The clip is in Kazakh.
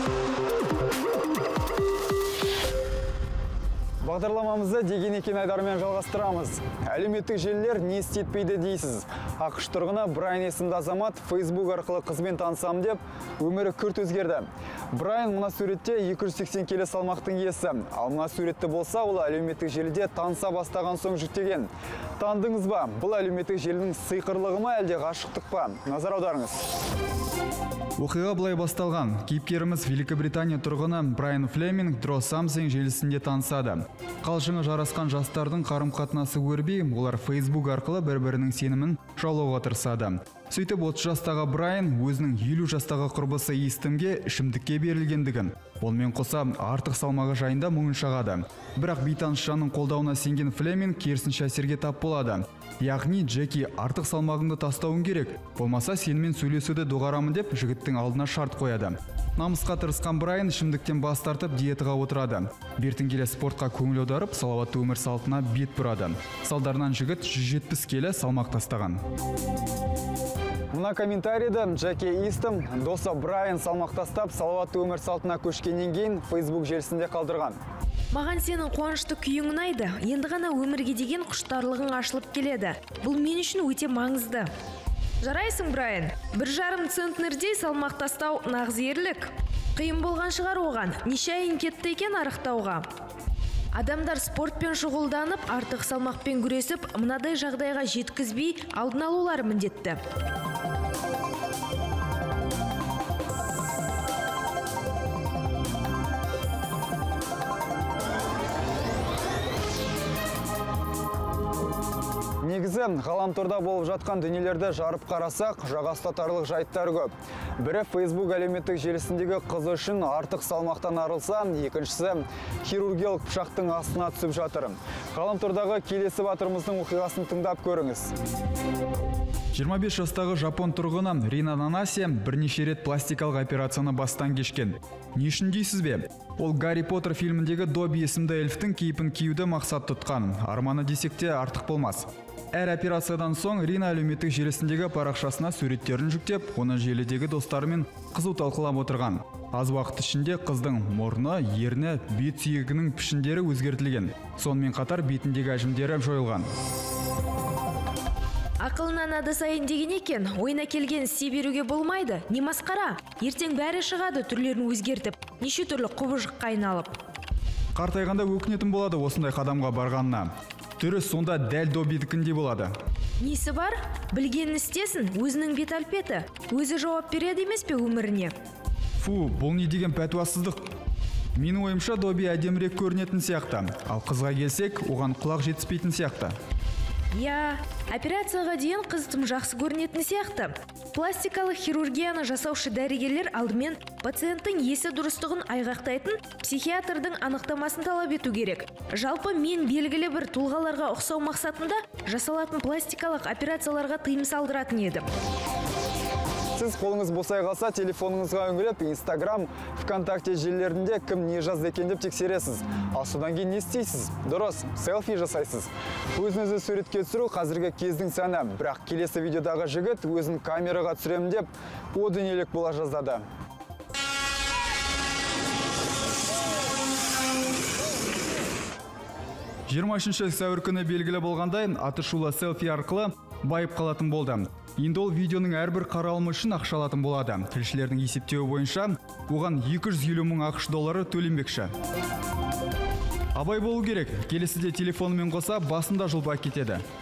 Бағдарламамызды деген екен айдарымен жалғастырамыз. Әлеуметтік желілер не істетпейді дейсіз? Ақш тұрғыны брайан есімді азамат фейсбук арқылы қызбен танысамын деп өмірі күрт өзгерді. Брайан мына суретте 280 келі салмақтың иесі. Ал мына суретті болса ол әлеуметтік желіде таныса бастаған соң жүктеген. Таныдыңыз ба? Бұл әлеуметтік желінің сыйқырлығы ма әлде ғашықтық па? Назар аударыңыз. Оқиға былай басталған. Кейіпкеріміз Великобритания тұрғыны Брайан Флеминг Draw Something желісінде танысады. Қалжыңы жарасқан жастардың қарым-қатынасы өрбей, олар Facebook арқылы бір-бірінің сенімін жаулауға тырысады. Сөйтіп 30 жастағы Брайан өзінің 50 жастағы құрбысы Истімге ішімдікке берілгендігін, онымен қоса артық салмағы жайында мұңын шағады. Бірақ бейтаныс жанның қолдауына сенген Флеминг керісінше әсерге тап болады. Яғни Джеки артық салмағыңды тастауың керек. Болмаса сенімен сөйлесуді доғарамын деп жігіттің алдына шарт қояды. Намысқа тырысқан Брайан ішімдіктен бас тартып диетаға отырады. Бертін келе спортқа көңіл аударып, салауатты өмір салтына бет бұрады. Салдарынан жігіт 170 келі салмақ тастаған. Мына комментарийді Джеки Истом досы Брайан салмақ тастап салауатты өмір салтына көшкеннен кейін Facebook желісінде қалдырған. маған сенің қуанышты күйің ұнайды. Енді ғана өмірге деген құштарлығың ашылып келеді. Бұл мен үшін өте маңызды. Жарайсың брайан. Бір жарым центнердей салмақ тастау нағыз ерлік қиын болған шығар оған. Неше айың кетті екен арықтауға. Адамдар спортпен шұғылданып артық салмақпен күресіп мынадай жағдайға жеткізбей алдын алулары міндетті. Негізі ғаламторда болып жатқан дүниелерді жарып қарасақ, жағастатарлық жайттар көп. Бірі Facebook әлеуметтік желісіндегі қыз үшін артық салмақтан арылса, екіншісі хирургиялық пышақтың астына түсіп жатыр. Ғаламтордағы келесі батырымыздың оқиғасын тыңдап көріңіз. 25 жастағы жапон тұрғыны Рина Нанасия бірнеше рет пластикалық операцияны бастан кешкен. Не үшін дейсіз бе? Ол Гарри Поттер фильміндегі Добби есімді эльфтің кейпін киюді мақсат тұтқан. Арманы десек те артық болмас. Әр операциядан соң Рина әлеуметтік желісіндегі парақшасына суреттерін жүктеп, оны желідегі достарымен қызу талқылап отырған. Аз уақыт ішінде қыздың мұрны, ерні, бет сүйегінің пішіндері өзгертілген. Сонымен қатар бетіндегі әжімдері жойылған. Ақылынан адасайын деген екен ойына келген істей беруге болмайды не масқара ертең бәрі шығады түрлерін өзгертіп неше түрлі құбыжыққа айналып Қартайғанда өкінетін болады осындай қадамға барғанына. Түрі сонда дәл добидікіндей болады. несі бар білгенін істесін өзінің бет әлпеті өзі жауап береді емес пе өміріне Фу, бұл не деген пәтуасыздық. Менің ойымша Доби әдемірек көрінетін сияқты, ал қызға келсек, оған құлақ жетіспейтін сияқты. Иә операцияға дейін қыз тым жақсы көрінетін сияқты. Пластикалық хирургияны жасаушы дәрігерлер алдымен пациенттің есі дұрыстығын айғақтайтын психиатрдың анықтамасын талап ету керек. Жалпы мен белгілі бір тұлғаларға ұқсау мақсатында жасалатын пластикалық операцияларға тыйым салдыратын едім. Сіз қолыңыз босай қалса телефоныңызға үңіліп, Инстаграм, ВКонтакте желілерінде кім не жазды екен деп тексересіз. Ал содан кейін не істейсіз? Дұрыс, селфи жасайсыз. Өзіңізді суретке түсіру қазіргі кездің сәні, бірақ келесі видеодағы жігіт өзін камераға түсіремін деп о дүниелік бола жаздады. 23 сәуір күні белгілі болғандай атышулы селфи арқылы байып қалатын болды. Енді ол видеоның әрбір қаралымы үшін ақша алатын болады. Тілшілердің есептеуі бойынша оған 250 мың ақш доллары төленбекші. Абай болу керек. Келесіде телефонымен қоса басында жұлпақ кетеді.